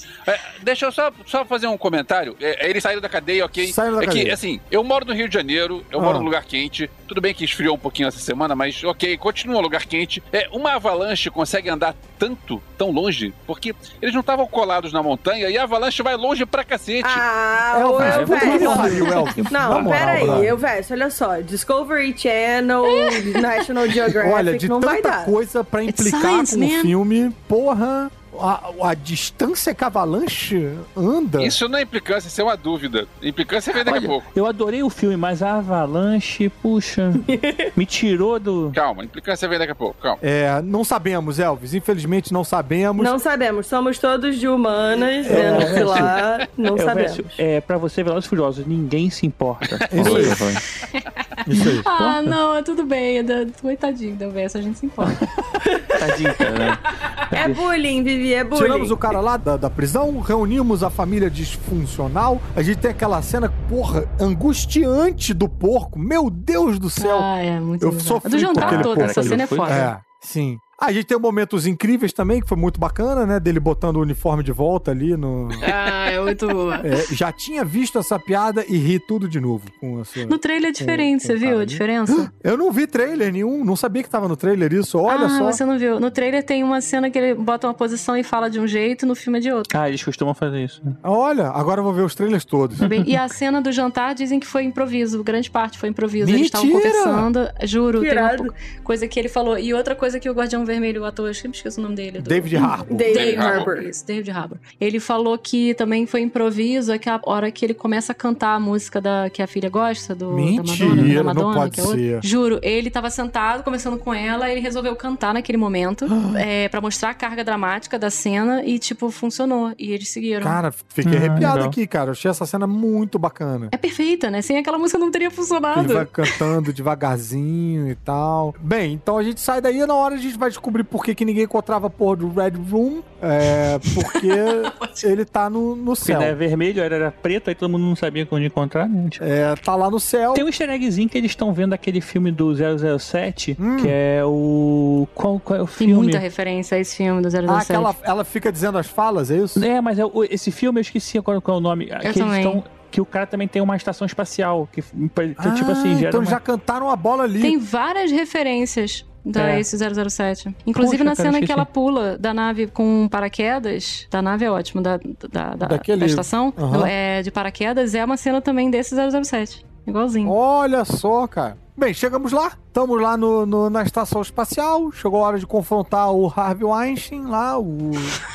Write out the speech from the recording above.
É, deixa eu só, só fazer um comentário. É, ele saiu da cadeia, ok? Saíram da é que, cadeia. assim, eu moro no Rio de Janeiro, eu Ah. moro num lugar quente. Tudo bem que esfriou um pouquinho essa semana, mas ok, continua um lugar quente. É, uma avalanche consegue andar tanto, tão longe, porque eles não estavam colados na montanha e a avalanche vai longe pra cacete. Ah, É o que pariu, Elvis. Na Não, moral, peraí, vejo, olha só, Discovery Channel, National Geographic, Olha, de não vai tanta dar. coisa pra It's implicar science, com o filme, porra. A, a distância que a avalanche anda. Isso não é implicância, isso é uma dúvida. Implicância vem daqui Olha, a pouco. eu adorei o filme, mas a Avalanche, puxa, me tirou do. Calma, implicância vem daqui a pouco, calma. É, não sabemos, Elvis. Infelizmente não sabemos. Não sabemos, somos todos de humanas, vendo-se lá, não É, sabemos. É, pra você, Velozes e Furiosos, ninguém se importa. Isso aí. Isso aí. Ah, não, é tudo bem. é Coitadinho da Verso, a gente se importa. Tadinho, cara, né? É bullying, Vivi, é bullying. Tiramos o cara lá da, da prisão, reunimos a família disfuncional. A gente tem aquela cena, porra, angustiante do porco. Meu Deus do céu. Ah, é muito Eu bizarro. sofri Do jantar aquele todo, essa cena é foda. É, sim. A gente tem momentos incríveis também, que foi muito bacana, né? Dele botando o uniforme de volta ali no. Ah, é muito boa. É, já tinha visto essa piada e ri tudo de novo com essa. No trailer é diferente, com você o viu cara a ali. diferença? Eu não vi trailer nenhum, não sabia que tava no trailer isso. Olha ah, só. você não viu. No trailer tem uma cena que ele bota uma posição e fala de um jeito, no filme é de outro. Ah, eles costumam fazer isso. né? Olha, agora eu vou ver os trailers todos. Bem, e a cena do jantar dizem que foi improviso, grande parte foi improviso. Eles estavam Mentira! conversando, juro, Que tem uma irado. po- coisa que ele falou. E outra coisa que o Guardião Vermelho, o ator, eu sempre esqueço o nome dele. do- David Harbour. David David Harbour. Isso, David Harbour. Ele falou que também foi improviso, é que a hora que ele começa a cantar a música da, que a filha gosta, do, Mentira, da Madonna, da não Madonna, pode que é ser. Juro, ele tava sentado, conversando com ela, ele resolveu cantar naquele momento, é, para mostrar a carga dramática da cena e, tipo, funcionou. E eles seguiram. Cara, fiquei Ah, arrepiado legal. aqui, cara. Eu achei essa cena muito bacana. É perfeita, né? Sem aquela música não teria Ele funcionado. vai cantando devagarzinho e tal. Bem, então a gente sai daí e na hora a gente vai descobrir por que, que ninguém encontrava a porra do Red Room. É, porque ele tá no, no Porque céu. né, vermelho era, era preto, aí todo mundo não sabia onde encontrar, né? Tipo, É, tá lá no céu. Tem um easter eggzinho que eles estão vendo aquele filme do 007, Hum. que é o... Qual, qual é o Tem filme? muita referência a esse filme do 007. Ah, aquela, ela fica dizendo as falas, é isso? É, mas é esse filme eu esqueci qual, qual é o nome. que eles também. tão- que o cara também tem uma estação espacial. Que, então, tipo assim, Ah, gera então uma- já cantaram a bola ali. Tem várias referências da É. esse 007. Inclusive Poxa, na cena que ela pula da nave com paraquedas. Da nave é ótimo, da, da, da, Daquele- da estação. Do- é, de paraquedas é uma cena também desse 007. Igualzinho. Olha só, cara. Bem, chegamos lá. Estamos lá no, no- na estação espacial. Chegou a hora de confrontar o Harvey Weinstein lá, o